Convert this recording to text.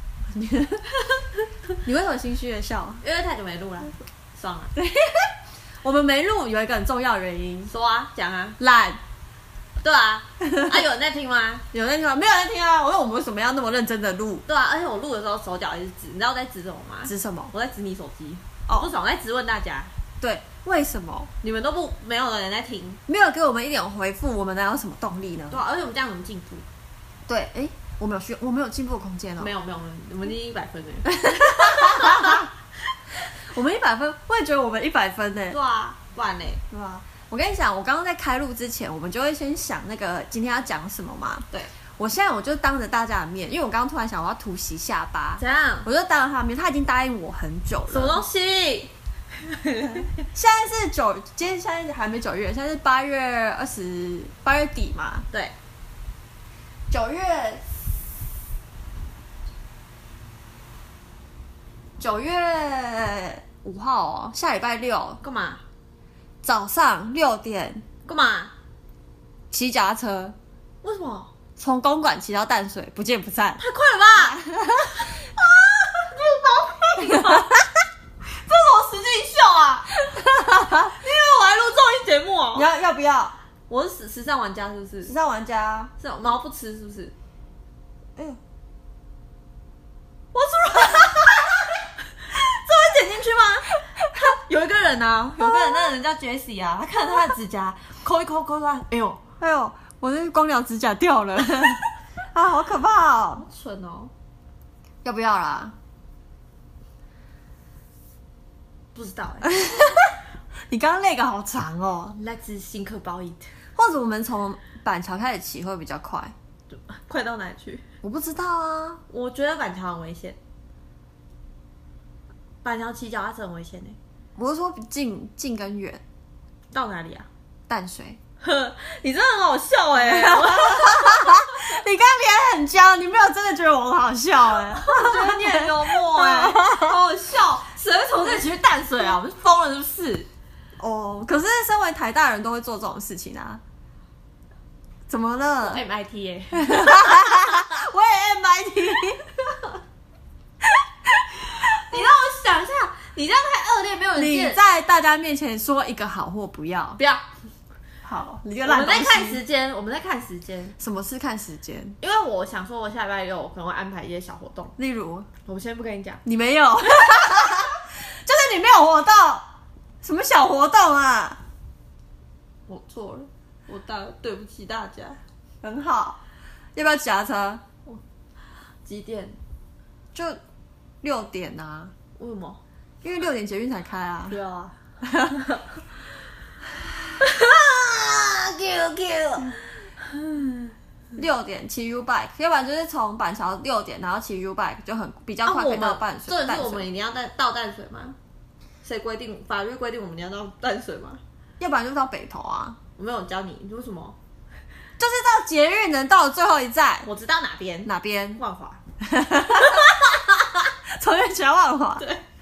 你为什么心虚的笑？因哎为太久没录了，啊算了，我们没录有一个很重要原因，说啊，讲啊，懒。对啊，啊有人在听吗？有人听吗？没有人听啊！我说我们为什么要那么认真的录？对啊，而且我录的时候手脚一直指，你知道我在指什么吗？指什么？我在指你手机，哦哦，不爽，我在质问大家，对，为什么你们都不没有人在听，没有给我们一点回复？我们哪有什么动力呢对？啊，而且我们这样怎么进步？对，哎，我们有需，我们有进步的空间哦。没有没有，没有我们已经一百分了， 我们一百分，我也觉得我们一百分呢。对啊，不然嘞，对吧？我跟你讲，我刚刚在开录之前，我们就会先想那个今天要讲什么嘛。对，我现在我就当着大家的面，因为我刚刚突然想我要突袭下巴，怎样？我就当着他的面，他已经答应我很久了。什么东西？现在是九，今天现在还没九月，现在是八月二十八月底嘛，对，九月九月五号哦，下礼拜六干嘛？早上六点干嘛？骑脚踏车为什么？从公馆骑到淡水，不见不散。太快了吧！ 啊这是什么实境秀啊？因为我还录综艺节目你哦。要要不要？我是时时尚玩家嗯是不是？时是尚玩家，哦猫不吃是不是？哎呦，我输了，这会剪进去吗？有一个人啊，有个人，那个人叫 Jessie 啊，他看着他的指甲 抠一抠抠他，哎呦，哎呦，我的光疗指甲 掉了， 啊，好可怕哦！蠢哦，要不要啦？不知道哎、你刚刚那个好长哦， Let's think about it，或者我们从板桥开始骑会比较快？快到哪里去？我不知道啊，我觉得板桥很危险，板桥骑脚踏车很危险呢、欸我是说近近跟远，到哪里啊？淡水。呵， 你真的很好笑 哎、你刚刚脸很僵，你没有真的觉得我很好笑哎、我觉得你很幽默哎、 好好笑。谁会从这里去淡水啊？我们是疯了是不是？ 哦，可是身为台大人都会做这种事情啊。怎么了？ MIT 耶、我也 MIT。你让我想一下，你这样太恶劣，没有人你见。在大家面前说一个好或不要。不要，好，你我就们在看时间，我们在看时间，什么是看时间？因为我想说，我下礼拜六可能会安排一些小活动，例如，我先不跟你讲。你没有， 就是你没有活动，什么小活动啊？我错了，我大对不起大家。很好，要不要骑脚踏车？几点？就六点啊，为什么？因为六点捷运才开啊不。要啊！啊 Q Q。六点骑 U bike，要不然就是从板桥六点，然后骑 U bike 就很比较啊快可以到淡水。重点是淡我们水，一定要到到淡水吗？谁规定？法律规定我们一定要到淡水吗？要不然就到北投啊，我没有教你，你为什么？就是到捷运能到的最后一站我知道哪边，哎哪边？ 万华。从月桥万华，对，